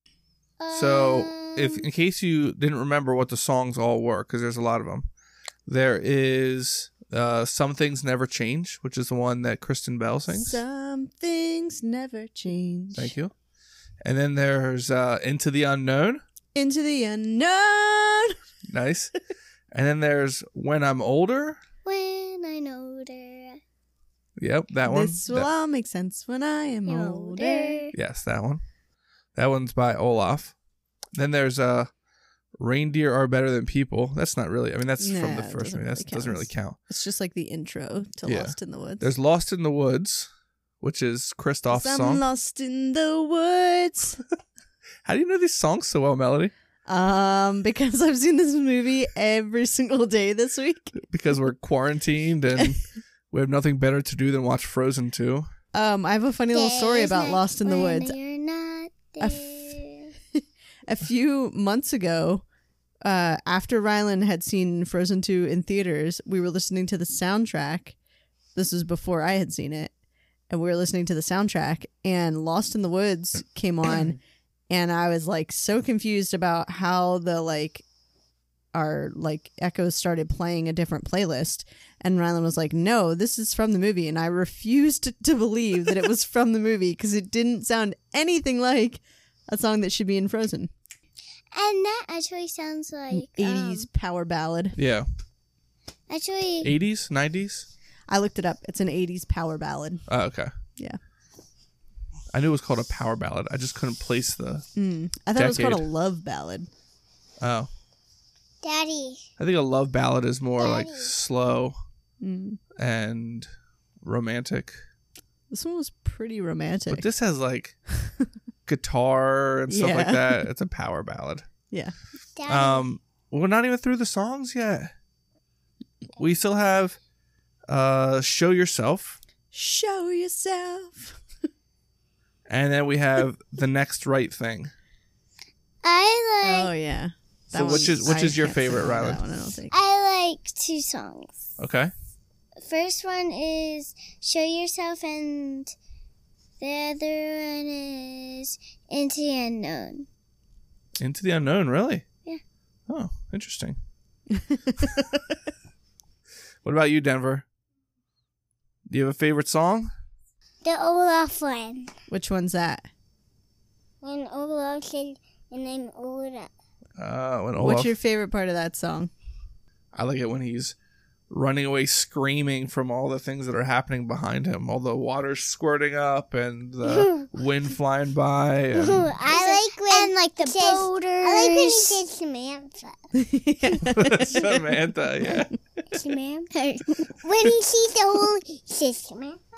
So, if Um. in case you didn't remember what the songs all were, because there's a lot of them, there is uh, "Some Things Never Change," which is the one that Kristen Bell sings. Some things never change. Thank you. And then there's uh, "Into the Unknown," Into the unknown. nice. and then there's "When I'm Older." when I know there, Yep, that one. This will That- all make sense when I am eh. older. yes, that one. That one's by Olaf. Then there's uh, "Reindeer Are Better Than People." That's not really. I mean, that's from Nah, the it first doesn't movie. That really doesn't count. really count. It's just like the intro to Yeah. Lost in the Woods. There's "Lost in the Woods," which is Kristoff's I'm song. lost in the woods. How do you know these songs so well, Melody? Um, because I've seen this movie every single day this week. Because we're quarantined and we have nothing better to do than watch Frozen 2. Um, I have a funny little story about Lost in the Woods. You're not A f- there. A few months ago, uh, after Rylan had seen Frozen 2 in theaters, we were listening to the soundtrack. This was before I had seen it. And we were listening to the soundtrack, and Lost in the Woods came on. and I was like so confused about how the like our like echoes started playing a different playlist and Rylan was like no this is from the movie and I refused to believe that it was from the movie because it didn't sound anything like a song that should be in Frozen And that actually sounds like um, 80s power ballad Yeah. actually, 80s, 90s? I looked it up it's an 80s power ballad Oh, okay. Yeah. I knew it was called a power ballad. I just couldn't place the. mm. I thought it was called a Decade. love ballad Oh. Daddy, I think a love ballad is more like Oh. Daddy. slow mm. and romantic. this one was pretty romantic But this has like guitar and stuff like Yeah. that. It's a power ballad. yeah daddy. Um, we're not even through the songs yet. We still have uh, "Show Yourself," show yourself and then we have "The Next Right Thing." I like oh yeah So which is- which I is your can't sing favorite, that Rylan? one, I don't think. I like two songs. Okay, First one is "Show Yourself," and the other one is "Into the Unknown." "Into the Unknown," really? Yeah. Oh, interesting. what about you, Denver? Do you have a favorite song? the Olaf one. Which one's that? When Olaf said, and I'm Olaf. Uh, when What's Olaf, your favorite part of that song? I like it when he's running away screaming from all the things that are happening behind him, all the water squirting up and the wind flying by. And I like when and like the says- I boaters. I like when he said Samantha. Samantha, yeah. Samantha. When he sees the whole, he says Samantha.